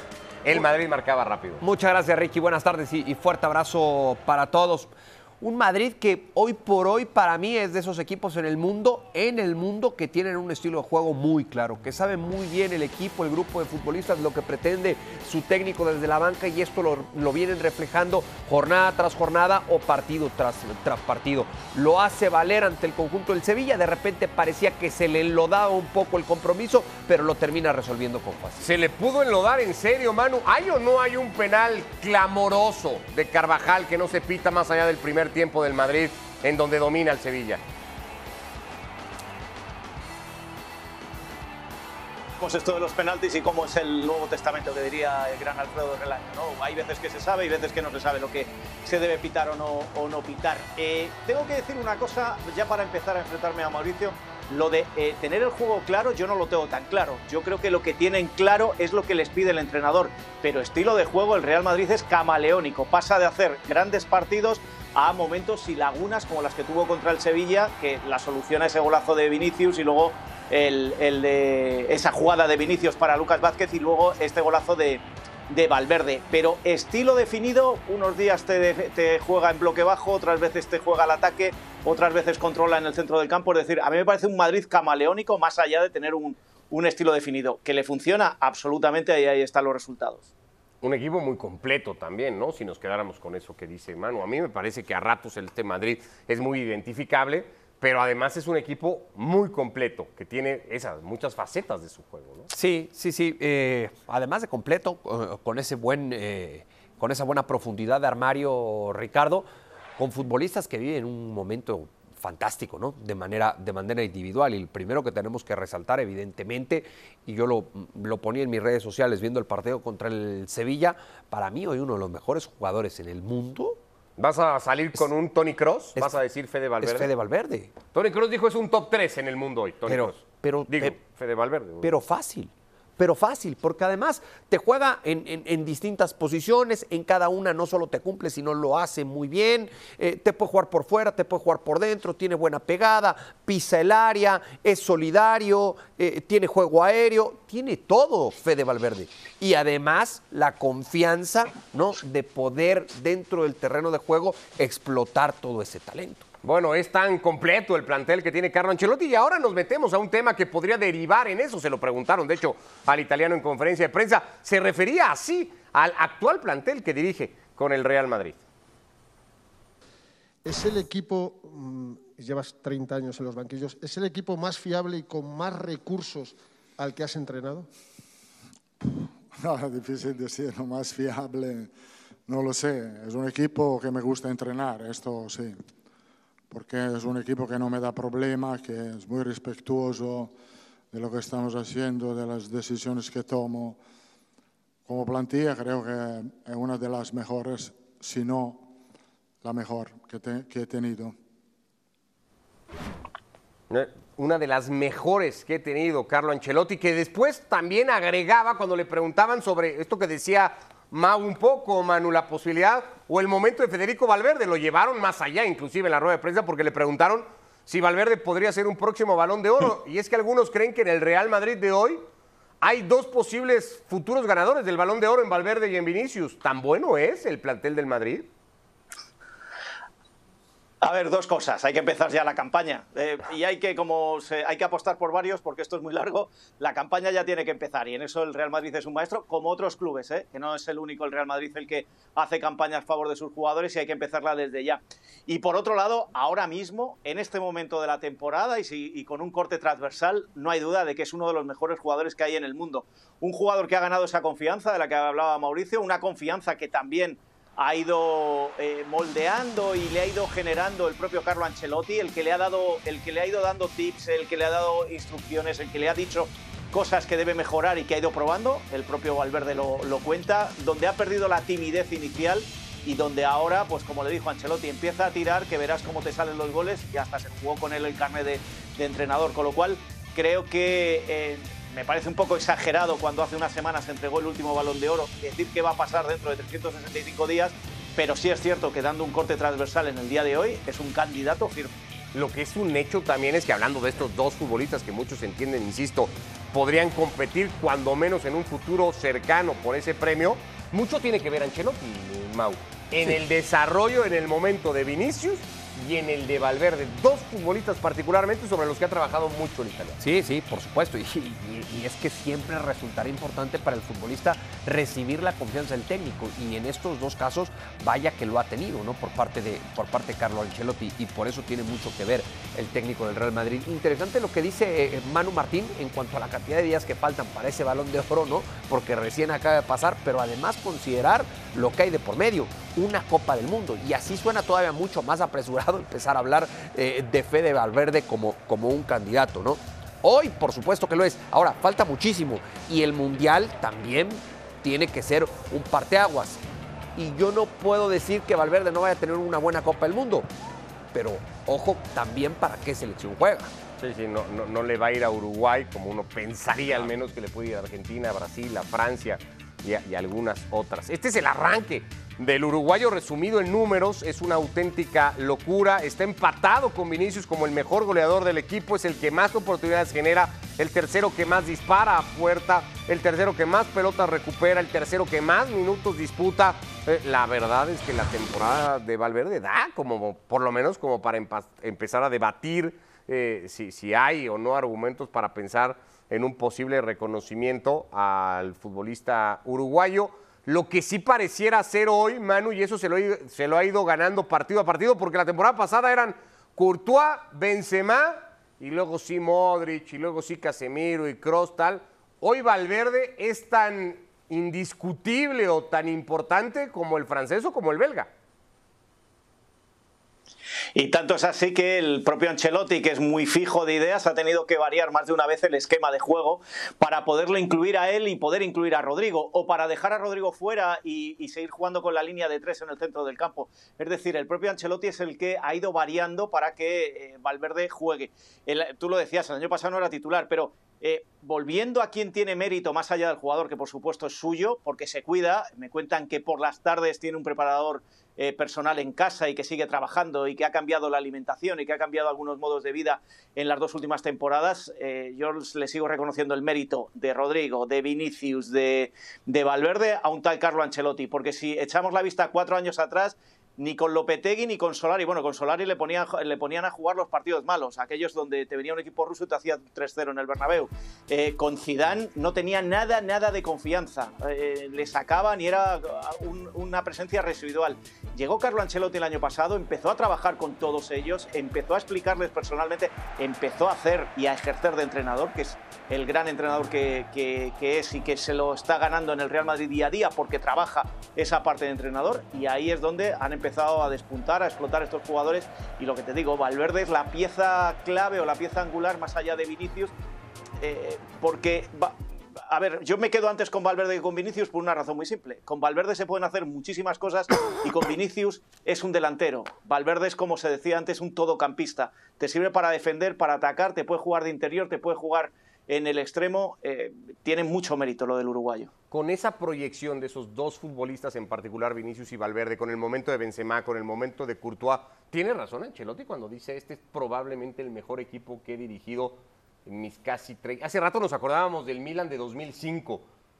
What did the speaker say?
El Madrid marcaba rápido. Muchas gracias, Ricky. Buenas tardes y, y fuerte abrazo para todos. Un Madrid que hoy por hoy para mí es de esos equipos en el mundo, en el mundo que tienen un estilo de juego muy claro, que sabe muy bien el equipo, el grupo de futbolistas, lo que pretende su técnico desde la banca y esto lo, vienen reflejando jornada tras jornada o partido tras, tras partido. Lo hace valer ante el conjunto del Sevilla, de repente parecía que se le enlodaba un poco el compromiso, pero lo termina resolviendo con fácil. ¿Se le pudo enlodar en serio, Manu? ¿Hay o no hay un penal clamoroso de Carvajal que no se pita más allá del primer tiempo del Madrid en donde domina el Sevilla? Pues esto de los penaltis y cómo es el Nuevo Testamento que diría el gran Alfredo Relaño, ¿no? Hay veces que se sabe y veces que no se sabe lo que se debe pitar o no, o no pitar. Eh, tengo que decir una cosa, ya para empezar a enfrentarme a Mauricio, lo de eh, tener el juego claro yo no lo tengo tan claro. Yo creo que lo que tienen claro es lo que les pide el entrenador, pero estilo de juego el Real Madrid es camaleónico, pasa de hacer grandes partidos a momentos y lagunas como las que tuvo contra el Sevilla, que la soluciona ese golazo de Vinicius y luego el, el de esa jugada de Vinicius para Lucas Vázquez y luego este golazo de, de Valverde. Pero estilo definido, unos días te, juega en bloque bajo, otras veces te juega al ataque, otras veces controla en el centro del campo. Es decir, a mí me parece un Madrid camaleónico más allá de tener un, un estilo definido. Que le funciona absolutamente y ahí están los resultados un equipo muy completo también, ¿no? Si nos quedáramos con eso que dice Manu. A mí me parece que a ratos el este Madrid es muy identificable, pero además es un equipo muy completo, que tiene esas muchas facetas de su juego, ¿no? Sí, sí, sí. Eh, además de completo, eh, con ese buen, eh, con esa buena profundidad de armario, Ricardo, con futbolistas que viven un momento fantástico, ¿no? De manera, de manera individual. Y el primero que tenemos que resaltar, evidentemente, y yo lo, lo, ponía en mis redes sociales viendo el partido contra el Sevilla, para mí hoy uno de los mejores jugadores en el mundo. ¿Vas a salir con un Tony Cross? ¿Vas a decir Fede Valverde? Es Fede Valverde. Tony Cross dijo es un top 3 en el mundo hoy, Tony pero, Cross. Pero, Digo, Fede Valverde. pero fácil pero fácil, porque además te juega en, distintas posiciones, en cada una no solo te cumple, sino lo hace muy bien, eh, te puede jugar por fuera, te puede jugar por dentro, tiene buena pegada, pisa el área, es solidario, eh, tiene juego aéreo, tiene todo Fede Valverde. Y además la confianza ¿no? de poder dentro del terreno de juego explotar todo ese talento. Bueno, es tan completo el plantel que tiene Carlo Ancelotti y ahora nos metemos a un tema que podría derivar en eso. Se lo preguntaron, de hecho, al italiano en conferencia de prensa. Se refería así al actual plantel que dirige con el Real Madrid. Es el equipo, llevas 30 años en los banquillos, es el equipo más fiable y con más recursos al que has entrenado. No, difícil decir, lo más fiable, no lo sé. Es un equipo que me gusta entrenar, esto sí porque es un equipo que no me da problema, que es muy respetuoso de lo que estamos haciendo, de las decisiones que tomo. Como plantilla creo que es una de las mejores, si no la mejor que, te, que he tenido. Una de las mejores que he tenido, Carlo Ancelotti, que después también agregaba cuando le preguntaban sobre esto que decía Mau un poco, Manu, la posibilidad o el momento de Federico Valverde. Lo llevaron más allá, inclusive en la rueda de prensa, porque le preguntaron si Valverde podría ser un próximo balón de oro. Y es que algunos creen que en el Real Madrid de hoy hay dos posibles futuros ganadores del balón de oro en Valverde y en Vinicius. ¿Tan bueno es el plantel del Madrid? A ver, dos cosas. Hay que empezar ya la campaña. Eh, y hay que, como hay que apostar por varios, porque esto es muy largo. La campaña ya tiene que empezar. Y en eso el Real Madrid es un maestro, como otros clubes, ¿eh? que no es el único el Real Madrid el que hace campañas a favor de sus jugadores y hay que empezarla desde ya. Y por otro lado, ahora mismo, en este momento de la temporada y con un corte transversal, no hay duda de que es uno de los mejores jugadores que hay en el mundo. Un jugador que ha ganado esa confianza de la que hablaba Mauricio, una confianza que también ha ido eh, moldeando y le ha ido generando el propio Carlo Ancelotti, el que le ha dado, el que le ha ido dando tips, el que le ha dado instrucciones, el que le ha dicho cosas que debe mejorar y que ha ido probando, el propio Valverde lo, cuenta, donde ha perdido la timidez inicial y donde ahora, pues como le dijo Ancelotti, empieza a tirar, que verás cómo te salen los goles y hasta se jugó con él el carnet de, de entrenador, con lo cual creo que eh, me parece un poco exagerado cuando hace unas semanas se entregó el último balón de oro, decir que va a pasar dentro de 365 días, pero sí es cierto que dando un corte transversal en el día de hoy es un candidato firme. Lo que es un hecho también es que hablando de estos dos futbolistas que muchos entienden, insisto, podrían competir cuando menos en un futuro cercano por ese premio, mucho tiene que ver Ancelotti, Mau, en el desarrollo, en el momento de Vinicius y en el de Valverde. Dos futbolistas particularmente sobre los que ha trabajado mucho el italiano. Sí, sí, por supuesto. Y, es que siempre resultará importante para el futbolista recibir la confianza del técnico. Y en estos dos casos, vaya que lo ha tenido, ¿no? Por parte de, por parte de Carlo Ancelotti. Y por eso tiene mucho que ver el técnico del Real Madrid. Interesante lo que dice eh, Manu Martín en cuanto a la cantidad de días que faltan para ese balón de oro, ¿no? Porque recién acaba de pasar, pero además considerar lo que hay de por medio, una Copa del Mundo. Y así suena todavía mucho más apresurado empezar a hablar eh, de Fede Valverde como, como un candidato, ¿no? Hoy, por supuesto que lo es. Ahora, falta muchísimo. Y el Mundial también tiene que ser un parteaguas. Y yo no puedo decir que Valverde no vaya a tener una buena Copa del Mundo. Pero ojo también para qué selección juega. Sí, sí, no, no, no le va a ir a Uruguay como uno pensaría al menos que le puede ir a Argentina, a Brasil, a Francia y, a- y algunas otras. Este es el arranque del uruguayo resumido en números, es una auténtica locura, está empatado con Vinicius como el mejor goleador del equipo, es el que más oportunidades genera, el tercero que más dispara a puerta, el tercero que más pelotas recupera, el tercero que más minutos disputa. Eh, La verdad es que la temporada de Valverde da como, por lo menos como para empezar a debatir eh, si hay o no argumentos para pensar en un posible reconocimiento al futbolista uruguayo. Lo que sí pareciera ser hoy, Manu, y eso se lo, se lo ha ido ganando partido a partido, porque la temporada pasada eran Courtois, Benzema, y luego sí Modric, y luego sí Casemiro y Kroos, tal. Hoy Valverde es tan indiscutible o tan importante como el francés o como el belga. Y tanto es así que el propio Ancelotti, que es muy fijo de ideas, ha tenido que variar más de una vez el esquema de juego para poderlo incluir a él y poder incluir a Rodrigo, o para dejar a Rodrigo fuera y, seguir jugando con la línea de tres en el centro del campo. Es decir, el propio Ancelotti es el que ha ido variando para que eh, Valverde juegue. El- tú lo decías, el año pasado no era titular, pero eh, volviendo a quien tiene mérito más allá del jugador, que por supuesto es suyo, porque se cuida, me cuentan que por las tardes tiene un preparador eh, personal en casa y que sigue trabajando y que ha cambiado la alimentación y que ha cambiado algunos modos de vida en las dos últimas temporadas, eh, yo le sigo reconociendo el mérito de Rodrigo, de Vinicius, de, de Valverde a un tal Carlo Ancelotti, porque si echamos la vista cuatro años atrás, ni con Lopetegui ni con Solari. Bueno, con Solari le ponían, a jugar los partidos malos, aquellos donde te venía un equipo ruso y te hacía 3-0 en el Bernabéu. Eh, con Zidane no tenía nada, nada de confianza. Eh, le sacaban y era un- una presencia residual. Llegó Carlo Ancelotti el año pasado, empezó a trabajar con todos ellos, empezó a explicarles personalmente, empezó a hacer y a ejercer de entrenador, que es el gran entrenador que, que- que es y que se lo está ganando en el Real Madrid día a día porque trabaja esa parte de entrenador y ahí es donde han empezado a despuntar, a explotar estos jugadores y lo que te digo, Valverde es la pieza clave o la pieza angular más allá de Vinicius eh, porque a ver, yo me quedo antes con Valverde que con Vinicius por una razón muy simple. Con Valverde se pueden hacer muchísimas cosas y con Vinicius es un delantero. Valverde es, como se decía antes, un todocampista. Te sirve para defender, para atacar, te puede jugar de interior, te puede jugar en el extremo. Eh, tiene mucho mérito lo del uruguayo. con esa proyección de esos dos futbolistas, en particular Vinicius y Valverde, con el momento de Benzema, con el momento de Courtois, tiene razón Ancelotti cuando dice este es probablemente el mejor equipo que he dirigido en mis casi 30... Hace rato nos acordábamos del Milan de 2005